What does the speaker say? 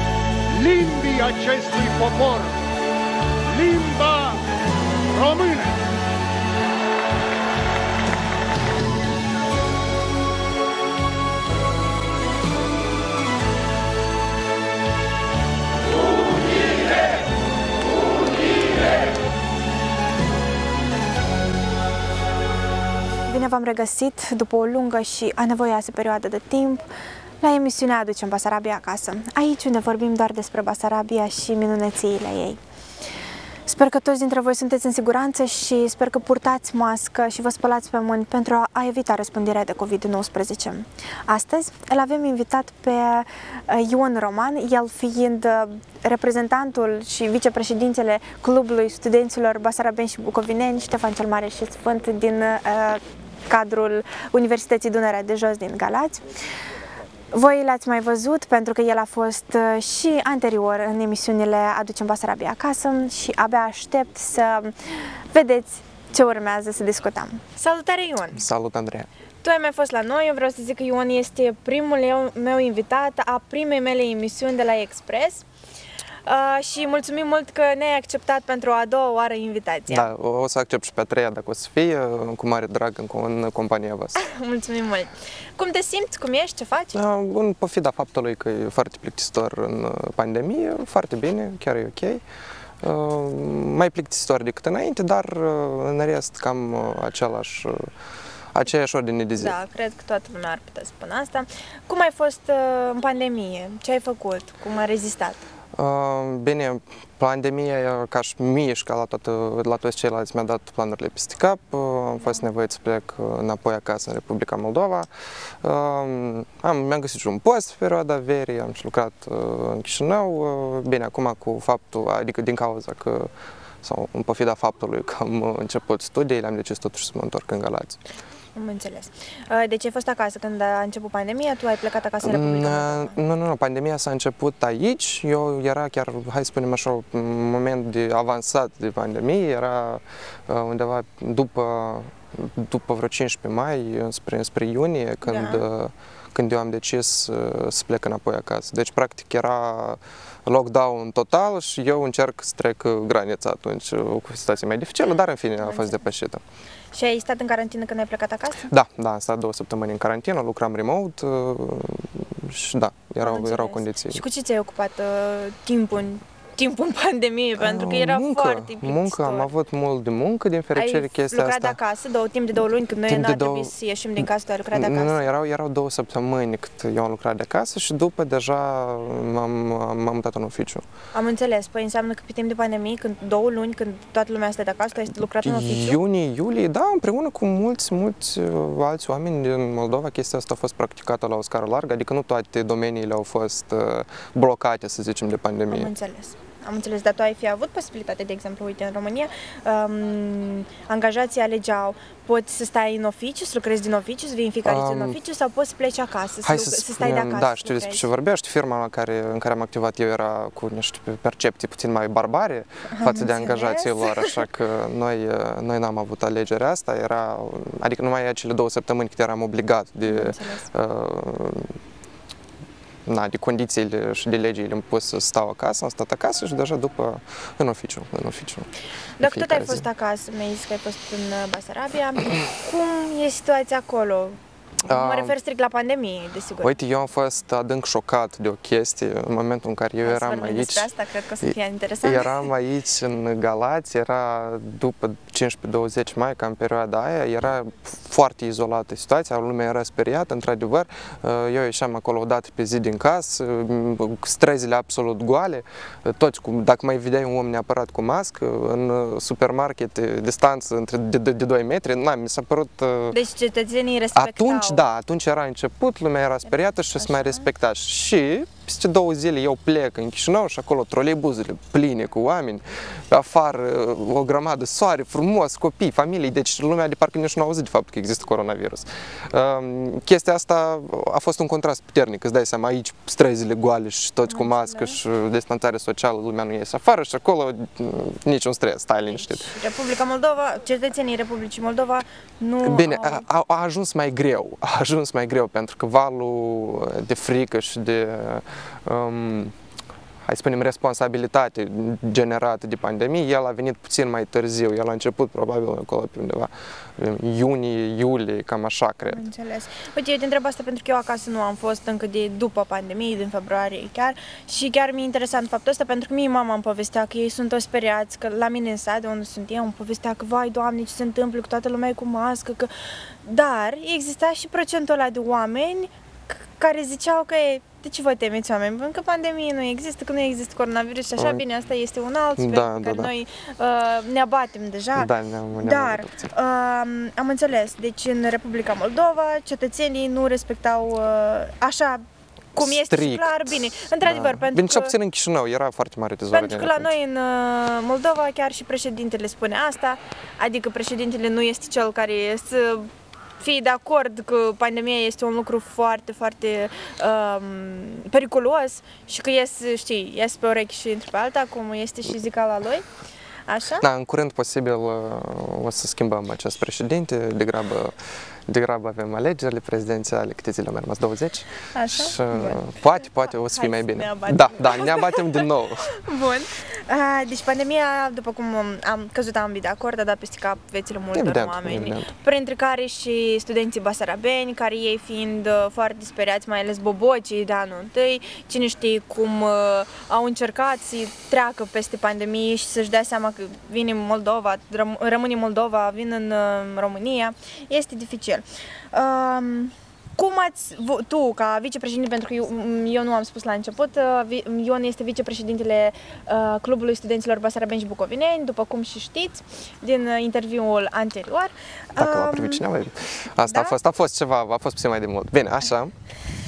limbii acestui popor, limba română. Bine v-am regăsit după o lungă și anevoioasă perioadă de timp la emisiunea Aducem Basarabia acasă, aici unde vorbim doar despre Basarabia și minunețiile ei. Sper că toți dintre voi sunteți în siguranță și sper că purtați mască și vă spălați pe mâini pentru a evita răspândirea de COVID-19. Astăzi îl avem invitat pe uh, Ion Roman, el fiind uh, reprezentantul și vicepreședintele Clubului Studenților Basarabeni și Bucovineni, Ștefan cel Mare și Sfânt din uh, cadrul Universității Dunărea de Jos din Galați. Voi l-ați mai văzut pentru că el a fost uh, și anterior în emisiunile Aducem Basarabia acasă și abia aștept să vedeți ce urmează să discutăm. Salutare Ion! Salut, Andreea! Tu ai mai fost la noi, eu vreau să zic că Ion este primul meu invitat a primei mele emisiuni de la Express. Uh, și mulțumim mult că ne-ai acceptat pentru a doua oară invitația. Da, o să accept și pe a treia dacă o să fie, cu mare drag în, în compania voastră. mulțumim mult! Cum te simți? Cum ești? Ce faci? Uh, în pofida faptului că e foarte plictisitor în pandemie, foarte bine, chiar e ok. Uh, mai plictisitor decât înainte, dar uh, în rest cam uh, același uh, aceeași ordine de zi. Da, cred că toată lumea ar putea spune asta. Cum ai fost uh, în pandemie? Ce ai făcut? Cum ai rezistat? Bine, pandemia, ca și mie și ca la, toată, la toți ceilalți, mi-a dat planurile peste cap. Am fost nevoit să plec înapoi acasă în Republica Moldova. Am, mi-am găsit și un post pe perioada verii, am și lucrat în Chișinău. Bine, acum cu faptul, adică din cauza că sau în pofida faptului că am început studiile, am decis totuși să mă întorc în Galați. Am înțeles. Deci ai fost acasă când a început pandemia, tu ai plecat acasă în Republica Nu, nu, nu, pandemia s-a început aici, eu era chiar, hai să spunem așa, un moment de avansat de pandemie, era undeva după, după vreo 15 mai, spre, spre iunie, când, da. când eu am decis să plec înapoi acasă. Deci, practic, era lockdown total și eu încerc să trec granița atunci cu o situație mai dificilă, dar în fine a fost depășită. Și ai stat în carantină când ai plecat acasă? Da, da, am stat două săptămâni în carantină, lucram remote și da, erau, erau condiții. Și cu ce ți-ai ocupat uh, timpul timpul în pandemie, pentru că era muncă, foarte plictisitor. Muncă, am avut mult de muncă, din fericire ai chestia asta. Ai lucrat de acasă, două, timp de două luni, când noi nu ar două... să ieșim din casă, tu ai lucrat de acasă? Nu, nu, erau, erau două săptămâni cât eu am lucrat de acasă și după deja m-am mutat în oficiu. Am înțeles, păi înseamnă că pe timp de pandemie, când două luni, când toată lumea este de acasă, tu ai lucrat în oficiu? Iunie, iulie, da, împreună cu mulți, mulți uh, alți oameni din Moldova, chestia asta a fost practicată la o scară largă, adică nu toate domeniile au fost uh, blocate, să zicem, de pandemie. Am înțeles. Am înțeles, dar tu ai fi avut posibilitatea, de exemplu, uite, în România, um, angajații alegeau, poți să stai în oficiu, să lucrezi din oficiu, să vii în fiecare um, zi în oficiu sau poți să pleci acasă, hai să, să, să stai de acasă. Da, știu despre ce vorbești. Firma la care, în care am activat eu era cu niște percepții puțin mai barbare am față înțeles. de angajații lor, așa că noi, noi n-am avut alegerea asta, era, adică numai acele două săptămâni cât eram obligat de na, de condițiile și de legile impus să stau acasă, am stat acasă și deja după în oficiu. În oficiu Dacă tot ai zi. fost acasă, mi-ai zis că ai fost în Basarabia, cum e situația acolo? Mă refer strict la pandemie, desigur. Uite, eu am fost adânc șocat de o chestie în momentul în care eu Hai eram aici. Despre asta, cred că o să fie interesant. Eram aici în Galați, era după 15-20 mai, cam perioada aia, era foarte izolată situația, lumea era speriată, într-adevăr. Eu ieșeam acolo o dată pe zi din casă, străzile absolut goale, toți, cu, dacă mai vedeai un om neapărat cu mască, în supermarket, distanță între de, de, de 2 metri, na, mi s-a părut... Deci cetățenii respectau. Atunci, da, atunci era început, lumea era speriată și se mai respecta. Și peste două zile eu plec în Chișinău și acolo troleibuzele pline cu oameni, afară o grămadă, soare, frumos, copii, familii, deci lumea de parcă nici nu a auzit de faptul că există coronavirus. Um, chestia asta a fost un contrast puternic, îți dai seama, aici străzile goale și toți cu mască și distanțare socială, lumea nu iese afară și acolo niciun stres, stai liniștit. Republica Moldova, cetățenii Republicii Moldova nu Bine, au... a, a ajuns mai greu, a ajuns mai greu pentru că valul de frică și de um, hai să spunem, responsabilitate generată de pandemie, el a venit puțin mai târziu. El a început probabil acolo pe undeva iunie, iulie, cam așa, cred. Înțeles. Uite, eu te întreb asta pentru că eu acasă nu am fost încă de după pandemie, din februarie chiar, și chiar mi-e interesant faptul ăsta pentru că mie mama îmi povestea că ei sunt o speriați, că la mine în sat, de unde sunt eu, îmi povestea că, vai, Doamne, ce se întâmplă, că toată lumea e cu mască, că... Dar exista și procentul ăla de oameni care ziceau că e de ce vă temeți oameni? Pentru că pandemie nu există, că nu există coronavirus și așa, Mm. bine, asta este un alt subiect Da, pe da, care da. noi uh, ne abatem deja. Da, ne-am, ne-am Dar, avut puțin. uh, am înțeles, deci în Republica Moldova cetățenii nu respectau uh, așa cum este și Strict. clar, bine, într-adevăr, da. pentru Bine, cel că... puțin în Chișinău era foarte mare dezordine. Pentru că la noi în uh, Moldova chiar și președintele spune asta, adică președintele nu este cel care să fie de acord că pandemia este un lucru foarte, foarte um, periculos și că ies, știi, ies pe urechi și între pe alta, cum este și zicala lui. Așa? Da, în curând posibil uh, o să schimbăm acest președinte, degrabă, degrabă avem alegerile prezidențiale, câte zile au mai rămas? 20? Așa? Și uh, Bun. poate, poate o să fie Hai mai să ne bine. abatem. Da, da, ne abatem din nou. Bun. Uh, deci pandemia, după cum am căzut ambii de acord, a dat peste cap viețile multor Evident, oameni. evident. Printre care și studenții basarabeni, care ei fiind uh, foarte disperați, mai ales bobocii de anul întâi, cine știe cum uh, au încercat să treacă peste pandemie și să-și dea seama că vine Moldova, răm- rămâne Moldova, vin în uh, România, este dificil. Um, cum ați, vo- tu, ca vicepreședinte, pentru că eu, eu nu am spus la început, uh, vi- Ion este vicepreședintele uh, Clubului Studenților Basarabeni și Bucovineni, după cum și știți, din uh, interviul anterior. Dacă l-a Um, privit cineva. Asta da? a fost, a fost ceva, a fost puțin mai de mult. Bine, așa.